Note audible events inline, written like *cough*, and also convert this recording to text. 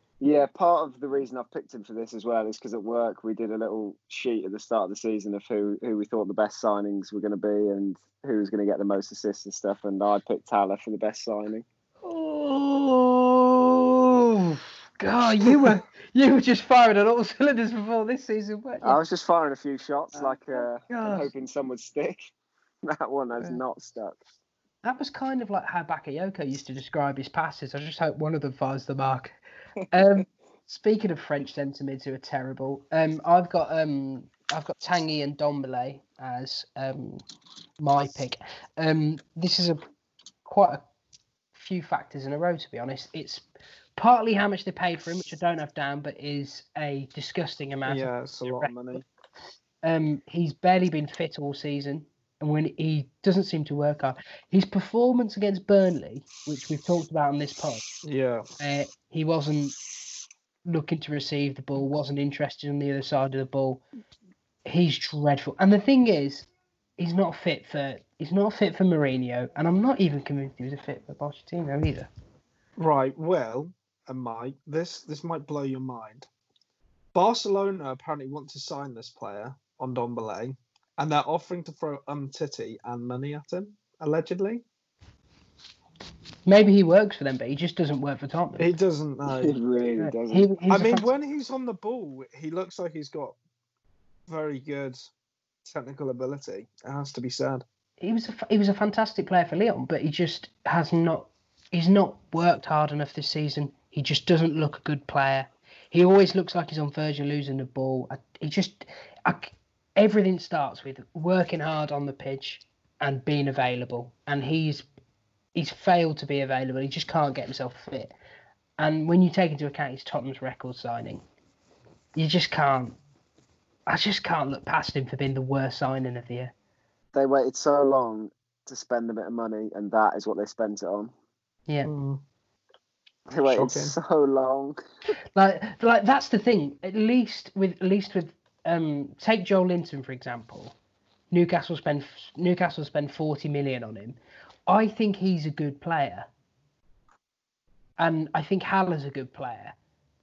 Yeah, part of the reason I've picked him for this as well is because at work we did a little sheet at the start of the season of who who we thought the best signings were going to be and who was going to get the most assists and stuff, and I picked Haller for the best signing. Oh God, you were *laughs* you were just firing on all *laughs* cylinders before this season, weren't you? I was just firing a few shots, like uh, hoping some would stick. *laughs* That one has Yeah. not stuck. That was kind of like how Bakayoko used to describe his passes. I just hope one of them finds the mark. Um, speaking of French centre mids who are terrible, um, I've got um, I've got Tanguy Ndombele as um, my pick. Um, this is a quite a few factors in a row, to be honest. It's partly how much they paid for him, which I don't have down, but is a disgusting amount. of Yeah, it's a lot of money. um, he's barely been fit all season, and when he doesn't seem to work hard, his performance against Burnley, which we've talked about on this pod, Yeah. uh, he wasn't looking to receive the ball, wasn't interested on the other side of the ball. He's dreadful, and the thing is, he's not fit for he's not fit for Mourinho, and I'm not even convinced he was a fit for Pochettino either. Right. Well, and Mike, this this might blow your mind. Barcelona apparently want to sign this player Ndombele, and they're offering to throw Umtiti and money at him, allegedly. Maybe he works for them, but he just doesn't work for Tottenham. He doesn't know. It really doesn't. He- he's I a mean, fant- when he's on the ball, he looks like he's got very good technical ability. It has to be said. he was a, f- he was a fantastic player for Lyon, but he just has not he's not worked hard enough this season. He just doesn't look a good player. He always looks like he's on verge of losing the ball. I, he just I c everything starts with working hard on the pitch and being available, and he's he's failed to be available. He just can't get himself fit. And when you take into account his Tottenham's record signing, you just can't. I just can't look past him for being the worst signing of the year. They waited so long to spend a bit of money, and that is what they spent it on. Yeah. Mm. They waited Shocking. so long. like like that's the thing at least with at least with um take Joelinton for example. Newcastle spend Newcastle spend 40 million on him. I think he's a good player. And I think Haller's a good player.